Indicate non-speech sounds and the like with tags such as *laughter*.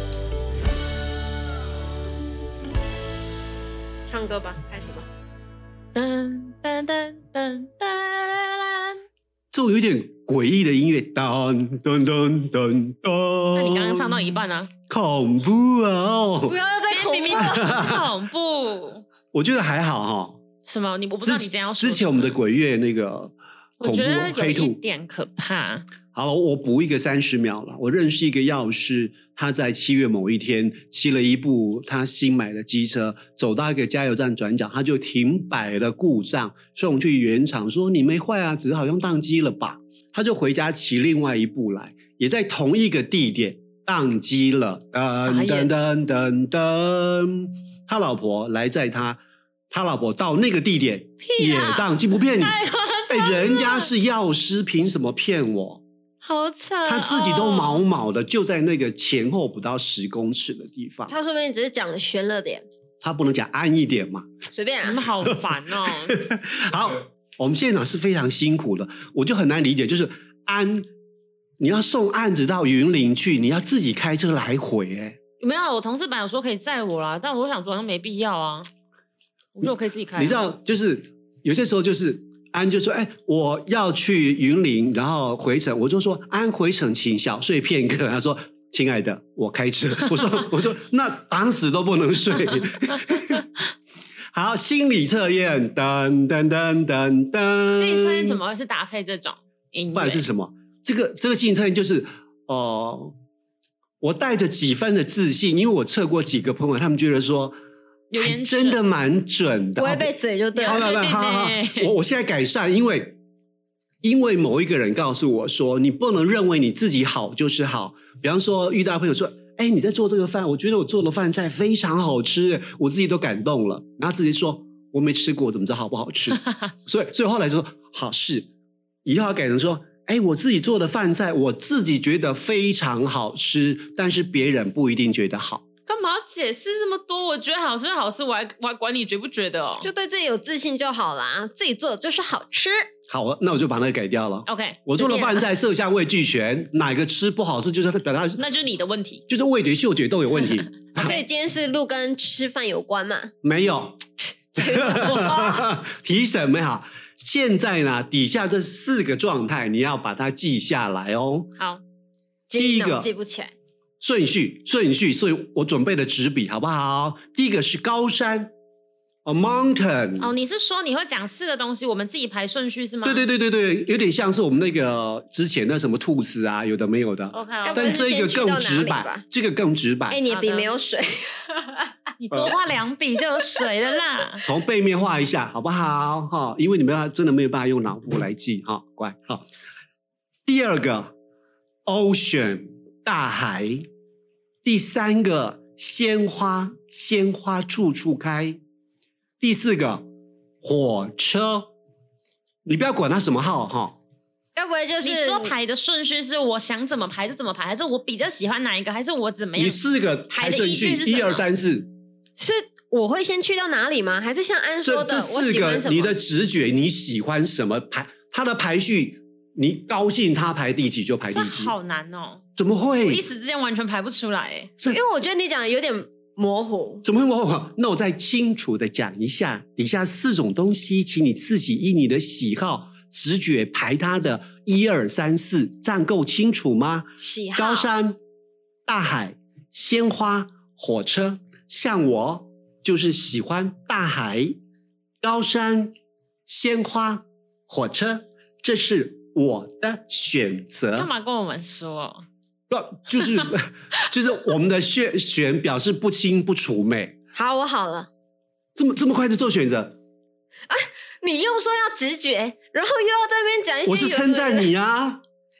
唱歌吧，开始吧。噔噔噔噔噔。这有点诡异的音乐，噔噔噔噔噔。那你刚刚唱到一半啊？恐怖哦！要再恐怖 *laughs* 恐怖。我觉得还好哈。什么？你我不知之道你这样要说什之么。前我们的鬼月那个我恐怖觉得有黑一兔，点可怕。好了，我补一个三十秒了。我认识一个药师，他在七月某一天骑了一部他新买的机车，走到一个加油站转角，他就停摆了故障，送去原厂说你没坏啊，只是好像宕机了吧。他就回家骑另外一部来，也在同一个地点宕机了。傻噔眼噔噔噔噔，他老婆来载他，他老婆到那个地点屁也啊宕机，不骗你。太夸哎张了，，人家是药师，凭什么骗我？好惨 *laughs* 哦，他自己都毛毛的，就在那个前后不到十公尺的地方，他说不定只是讲的悬了点，他不能讲暗一点嘛。随便 *laughs* 你啊们。好烦哦！好，我们现场是非常辛苦的，我就很难理解，就是安，你要送案子到云林去，你要自己开车来回、哎，没有，啊我同事本来有说可以载我啦，但我想说好像没必要啊。我说我可以自嗯己开啊，你知道，就是有些时候就是。安就说：“哎、我要去云林，然后回程。”我就说：“安回程请小睡片刻。”他说：“亲爱的，我开车。” *laughs* 我说：“我说那打死都不能睡。”好，心理测验，噔噔噔噔噔。所以车间怎？么会是搭配这种音不乐然？是什么？这个这个心理测验就是哦、我带着几分的自信，因为我测过几个朋友，他们觉得说有点还真的准蛮准的，不会哦被嘴就对好 *laughs* 了。好了，好好好，我我现在改善，因为因为某一个人告诉我说，你不能认为你自己好就是好。比方说，遇到朋友说，哎，你在做这个饭，我觉得我做的饭菜非常好吃，我自己都感动了，然后自己说我没吃过，我怎么知道好不好吃？ *laughs* 所以，所以后来就说好是，以后要改成说。哎，我自己做的饭菜，我自己觉得非常好吃，但是别人不一定觉得好。干嘛要解释这么多？我觉得好吃好吃，我还我还管你觉不觉得哦？就对自己有自信就好啦，自己做的就是好吃。好，那我就把那个改掉了。 OK，我做的随便啊饭菜色香味俱全，哪个吃不好吃就是它表达那就是你的问题。就是味觉、嗅觉都 *laughs* 有问题。所以今天是录跟吃饭有关 *laughs* 嘛？没有，哇 *laughs* 提审没好。现在呢，底下这四个状态你要把它记下来哦，好，第一个记脑记不起来，顺序顺序。所以我准备了纸笔，好不好？第一个是高山，a mountain。哦，你是说你会讲四个东西，我们自己排顺序是吗？Oh, *laughs* 对对对对对，有点像是我们那个之前的什么兔子啊，有的没有的。 ，OK，要不但然这是个先去到更哪直里白吧，这个更直白哎，。你的好笔的没有水，你多画两笔就有水了 *laughs* 啦。从背面画一下，好不好？哈、因为你们要真的没有办法用脑部来记，哈、乖，好、第二个，ocean 大海，第三个鲜花，鲜花处处开，第四个火车，你不要管它什么号哈、该不会就你是说排的顺序是我想怎么排就怎么排，还是我比较喜欢哪一个，还是我怎么样你？四个排排的顺依序据是，一什么二三四，是我会先去到哪里吗？还是像安这说的，这我四喜欢个什么？你的直觉你喜欢什么排？它的排序，你高兴它排第几就排这第几。好难哦，怎么我一会？时之间完全排不出来哎。这因为我觉得你讲的有点模糊，怎么会我我？那我再清楚的讲一下，底下四种东西，请你自己依你的喜好、直觉排它的一二三四，这样够清楚吗？喜好高山、大海、鲜花、火车。像我就是喜欢大海、高山、鲜花、火车，这是我的选择。干嘛跟我们说？不， *laughs* 就是就是我们的选选表示不清不楚美，好，我好了。这么这么快就做选择，你又说要直觉，然后又要在那边讲一些，我是称赞，你啊！